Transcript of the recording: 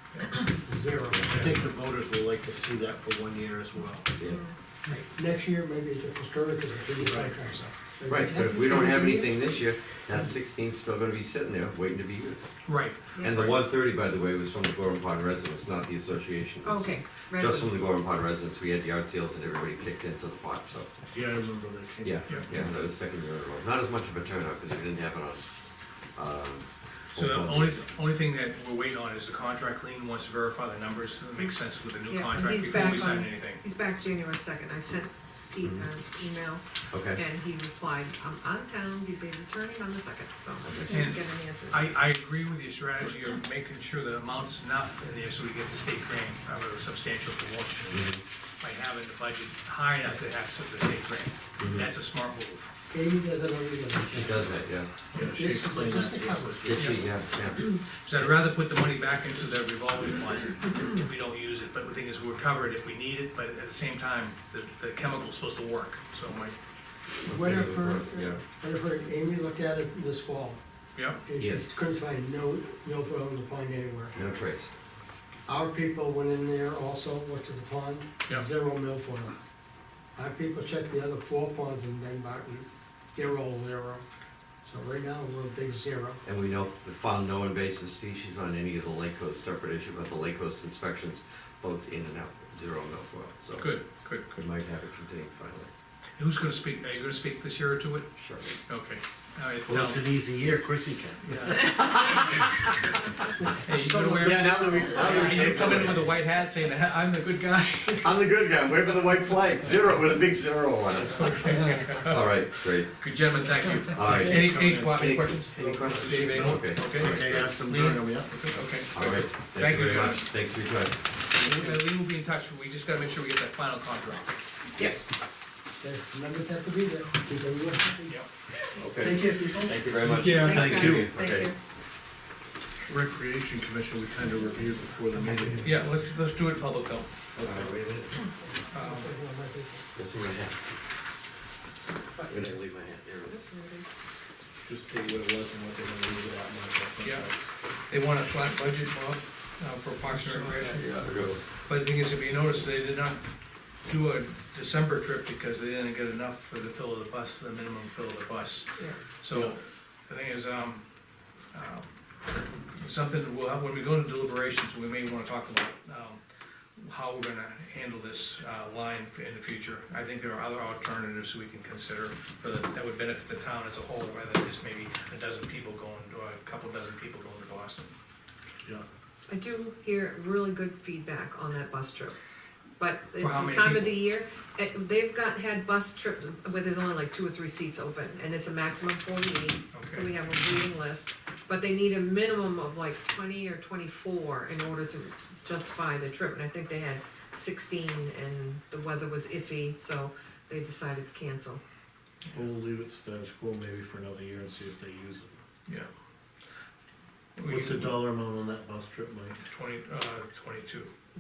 Zero. I think the voters will like to see that for one year as well. Yeah. Next year, maybe it's a different story, because it's gonna be Right. contracts up. Right, but if we don't have anything this year, that sixteen's still gonna be sitting there, waiting to be used. Right, And Yeah. the one thirty, by the way, was from the Gorham Pond residents, not the association. This Okay, was Just from residents. the Gorham Pond residents, we had yard sales and everybody kicked into the pot, so, Yeah, I remember that. yeah, yeah, that was second year in a row. Not as much of a turnout, because we didn't have it on, um. so the full only, conference. only thing that we're waiting on is the contract lien, wants to verify the numbers, so it makes sense with the new Yeah, contract he's before we back sign on- anything. He's back January second, I sent Pete an email, Mm-hmm. Okay, and he replied, I'm out of town, he'd be returning on the second, so I Okay. didn't And get an answer. I, I agree with your strategy of making sure the amount's enough in there so we get the state grant, uh, a substantial promotion. Mm-hmm. By having the budget high enough to have some of the state grant, that's a smart move. Amy does it every year. she does that, yeah. Yeah, she Just- explained just that the to us. cover. Did she, yeah, yeah. So I'd rather put the money back into the revolving fund if we don't use it, but the thing is, we're covered if we need it, but at the same time, the, the chemical's supposed to work, so my, What if her, Yeah. what if her, Amy looked at it this fall, yeah, and she Yes. couldn't find no, no oil in the pond anywhere. No trace. Our people went in there also, looked at the pond, Yeah. zero milfoil. Our people checked the other four ponds in Dunbarton, they're all zero. So right now, we're a big zero. And we know, we found no invasive species on any of the lake coast, separate issue about the lake coast inspections, both in and out, zero milfoil, so. good, good, We good. might have it contained finally. Who's gonna speak, are you gonna speak this year to it? Sure. Okay. All right, Well, it's tell- an easy year, of course you can. Yeah. Hey, you gonna wear? Yeah, now that we, now Are that you gonna we. come in with a white hat saying, I'm the good guy? I'm the good guy, waving the white flag, zero, with a big zero on it. All right, great, Good gentlemen, thank you. all right. Any, any, any Any- questions? any questions? Dave, any- Okay. Okay, Okay, ask them Leave it. during the- yeah. okay. All right, Thank thank you you, very John. much, thanks for your time. Uh, Lee will be in touch, we just gotta make sure we get that final contract. Yes. The numbers have to be there, keep everyone happy. Yep. Take Okay, care, people. thank you very much. Yeah. Thanks, Thank guys. you. Thank Okay. you. Recreation Commission, we kind of reviewed before the meeting. Yeah, let's, let's do it public though. All right, wait a minute, Um, let's see my hat. When I leave my hat, there it is. Just state what it was and what they're gonna leave it at. and what they're gonna- They want a flat budget, Bob, uh, for Parks and Recreation. Yeah, I go. But the thing is, if you notice, they did not do a December trip because they didn't get enough for the fill of the bus, the minimum fill of the bus. Yeah. So, the thing is, um, um, something, that we'll have- when we go into deliberations, we may wanna talk about, um, how we're gonna handle this, uh, line f- in the future. I think there are other alternatives we can consider for, the- that would benefit the town as a whole, rather than just maybe a dozen people going, or a couple dozen people going to Boston. Yeah. I do hear really good feedback on that bus trip. But it's how the many time of people? the year, eh, they've got, had bus trips where there's only like two or three seats open, and it's a maximum forty-eight. So Okay. we have a waiting list, but they need a minimum of like twenty or twenty-four in order to justify the trip. And I think they had sixteen, and the weather was iffy, so they decided to cancel. We'll leave it status quo maybe for another year and see if they use it. Yeah. What's the dollar amount on that bus trip, Mike? Twenty, uh, twenty-two.